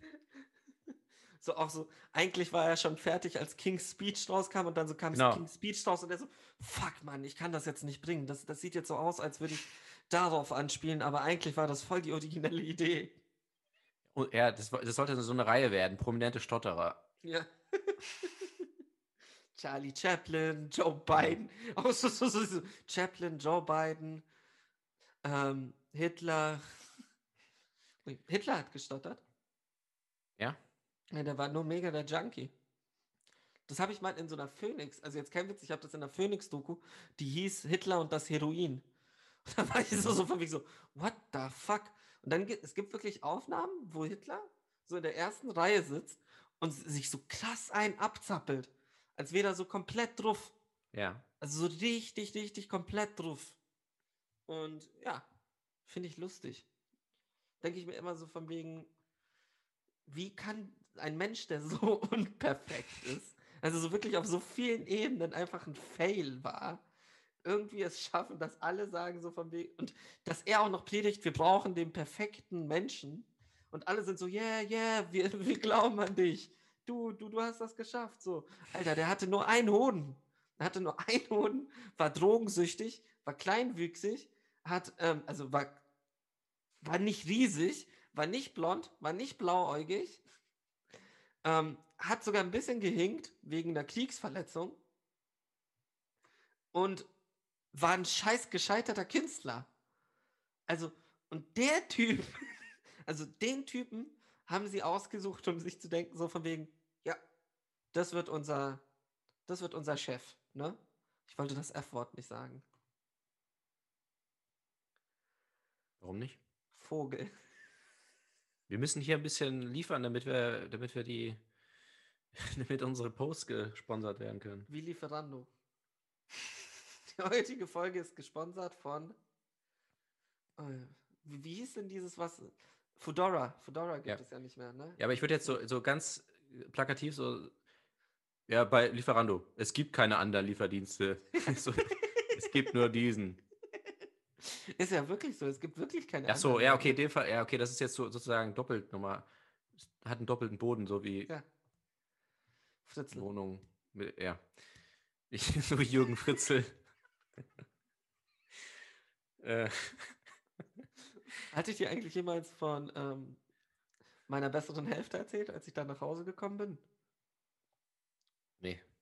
So auch so, eigentlich war er schon fertig, als King's Speech rauskam und dann so kam Genau. King's Speech raus und er so, fuck Mann, ich kann das jetzt nicht bringen. Das, das sieht jetzt so aus, als würde ich darauf anspielen, aber eigentlich war das voll die originelle Idee. Und ja, das, war- das sollte so eine Reihe werden, prominente Stotterer. Ja. Charlie Chaplin, Joe Biden. Auch so, so, so, so. Chaplin, Joe Biden, ähm, Hitler. Ui, Hitler hat gestottert. Ja? Ja, der war nur mega der Junkie. Das habe ich mal in so einer Phoenix, also jetzt kein Witz, ich habe das in einer Phoenix-Doku, die hieß Hitler und das Heroin. Und da war ich so, so von wegen so, what the fuck? Und dann gibt es gibt wirklich Aufnahmen, wo Hitler so in der ersten Reihe sitzt und sich so krass ein abzappelt. Als wäre er so komplett drauf. Ja. Also so richtig, richtig komplett drauf. Und ja, finde ich lustig. Denke ich mir immer so von wegen, wie kann ein Mensch, der so unperfekt ist, also so wirklich auf so vielen Ebenen einfach ein Fail war, irgendwie es schaffen, dass alle sagen so von wegen, und dass er auch noch predigt, wir brauchen den perfekten Menschen. Und alle sind so, yeah, yeah, wir, wir glauben an dich. Du, du, du hast das geschafft. So, Alter, der hatte nur einen Hoden. Er hatte nur einen Hoden, war drogensüchtig, war kleinwüchsig, hat, ähm, also war, war nicht riesig, war nicht blond, war nicht blauäugig, ähm, hat sogar ein bisschen gehinkt wegen einer Kriegsverletzung und war ein scheiß gescheiterter Künstler. Also, und der Typ, also den Typen haben sie ausgesucht, um sich zu denken, so von wegen, ja, das wird unser, das wird unser Chef, ne? Ich wollte das F-Wort nicht sagen. Warum nicht? Vogel. Wir müssen hier ein bisschen liefern, damit wir, damit wir die, damit unsere Posts gesponsert werden können. Wie Lieferando. Die heutige Folge ist gesponsert von. Äh, wie wie hieß denn dieses was? Fedora. Fedora gibt Ja. es ja nicht mehr, ne? Ja, aber ich würde jetzt so, so ganz äh, plakativ so, ja, bei Lieferando, es gibt keine anderen Lieferdienste. so, es gibt nur diesen. Ist ja wirklich so. Es gibt wirklich keine. Ach so, anderen ja, mehr, okay, ne? den Fall, ja, okay, das ist jetzt so, sozusagen doppelt nochmal, hat einen doppelten Boden, so wie Ja. Fritzl. Wohnung, mit, ja. Ich, so wie Jürgen Fritzel. äh, Hatte ich dir eigentlich jemals von ähm, meiner besseren Hälfte erzählt, als ich da nach Hause gekommen bin? nee.